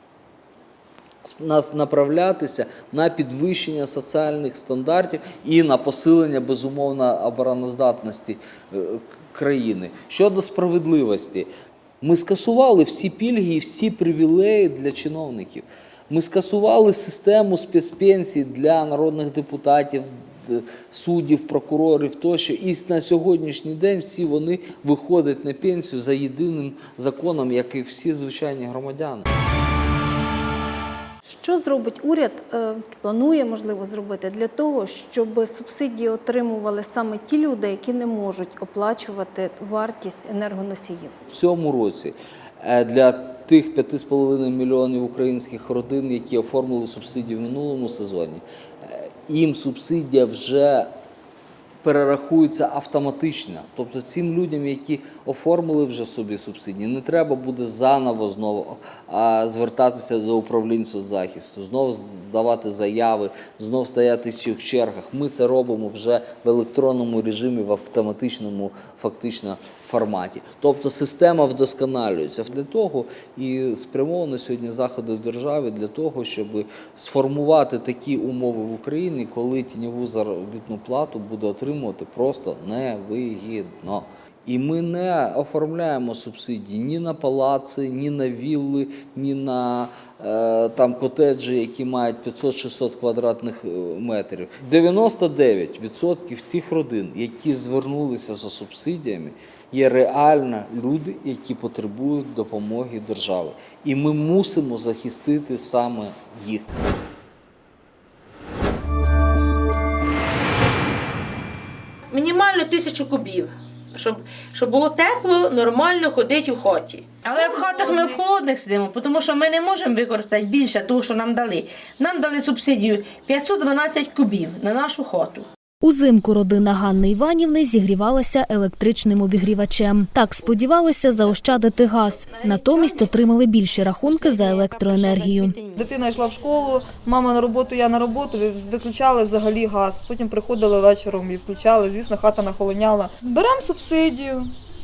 нас направлятися на підвищення соціальних стандартів і на посилення безумовно обороноздатності е, країни. Щодо справедливості, ми скасували всі пільги і всі привілеї для чиновників. Ми скасували систему спецпенсій для народних депутатів, суддів, прокурорів тощо. І на сьогоднішній день всі вони виходять на пенсію за єдиним законом, як і всі звичайні громадяни. Що зробить уряд, е, планує можливо зробити для того, щоб субсидії отримували саме ті люди, які не можуть оплачувати вартість енергоносіїв? в цьому році е, для тих 5,5 мільйонів українських родин, які оформили субсидії в минулому сезоні, е, їм субсидія вже перерахується автоматично. Тобто цим людям, які оформили вже собі субсидії, не треба буде заново знову звертатися до управлінь соцзахисту, знову здавати заяви, знову стояти в цих чергах. Ми це робимо вже в електронному режимі, в автоматичному фактично форматі. Тобто система вдосконалюється. Для того і спрямовано сьогодні заходи в державі для того, щоб сформувати такі умови в Україні, коли тіньову заробітну плату буде отримувати просто невигідно. І ми не оформляємо субсидії ні на палаци, ні на вілли, ні на е, там котеджі, які мають 500-600 квадратних е, метрів. 99% тих родин, які звернулися за субсидіями, є реально люди, які потребують допомоги держави. І ми мусимо захистити саме їх. Кубів. щоб, щоб було тепло, нормально ходити в хаті. Але в хатах ми в холодних сидимо, тому що ми не можемо використати більше того, що нам дали. Нам дали субсидію 512 кубів на нашу хату. Узимку родина Ганни Іванівни зігрівалася електричним обігрівачем. Так сподівалися заощадити газ. Натомість отримали більші рахунки за електроенергію. Дитина йшла в школу, мама на роботу, я на роботу, виключали взагалі газ. Потім приходили вечором і включали. Звісно, хата нахолоняла. Беремо субсидію.